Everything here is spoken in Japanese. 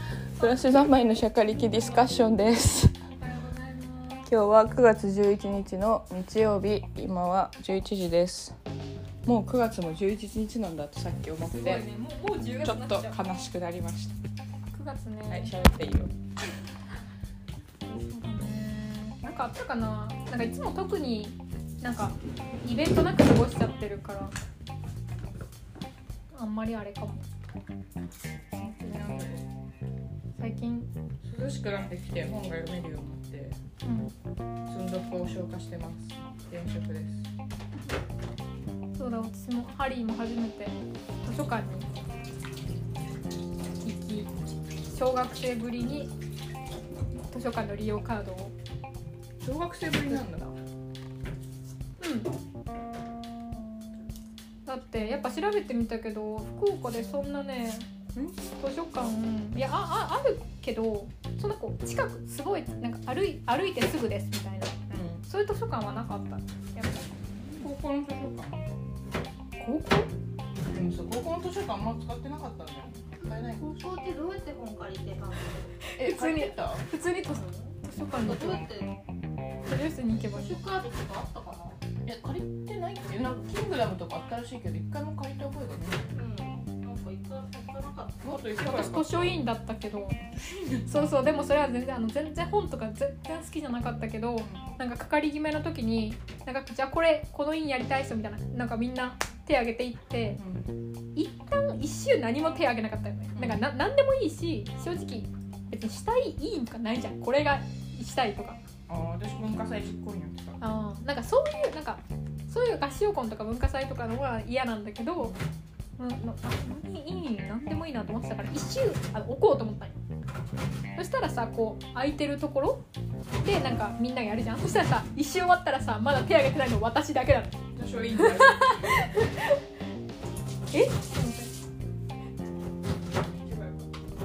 プラス三昧の社会力ディスカッションです。今日は9月11日の日曜日、今は11時です。もう9月も11日なんだってさっき思っすて、ごいね、もうもう10月ちょにっなとっちゃう。悲しくなりまし9月ね。た。はい、喋っていいよ。そうだねなんかあったかな。なんかいつも特になんかイベントなく過ごしちゃってるから、あんまりあれかも。最近、涼しくなってきて本が読めるようになって、う積んどくを消化してます。現職です。ん、そうだ私もハリーも初めて図書館に行き、小学生ぶりに図書館の利用カードを小学生ぶりなんだな。うんだってやっぱ調べてみたけど福岡でそんなね図書館いやあああるけどそんなこう近くすごいなんか歩い歩いてすぐですみたいなそういう図書館はなかったやっぱ高校の図書館。高校でもさ高校の図書館あんま使ってなかったんだよねもったいない高校ってどうやって本借りてたの？え普通に買ってた普通に図図書館に行けどうばやって図書室に行けばいい出荷とかあったかな？いや借りてないってなんかキングダムとかあったらしいけど一回も借りた覚えがないうん。なんか一回買ってなかっもっと行けばよ私かっ図書委員だったけどそうそうでもそれは全然あの全然本とか全然好きじゃなかったけどなんか係決めの時になんかじゃあこれこの委員やりたい人みたいななんかみんな手挙げていってたうん一旦一周何も手挙げなかったよね、なんかな何でもいいし正直別にしたい委員とかないじゃんこれがしたいとかああ私文化祭執行員やってたあーなんかそういうなんかそういう合唱コンとか文化祭とかのは嫌なんだけどうんなあ何いい何でもいいなと思ってたから一周あの置こうと思ったんよそしたらさこう空いてるところでなんかみんながやるじゃんそしたらさ一周終わったらさまだ手挙げてないの私だけなの図書委員だよえ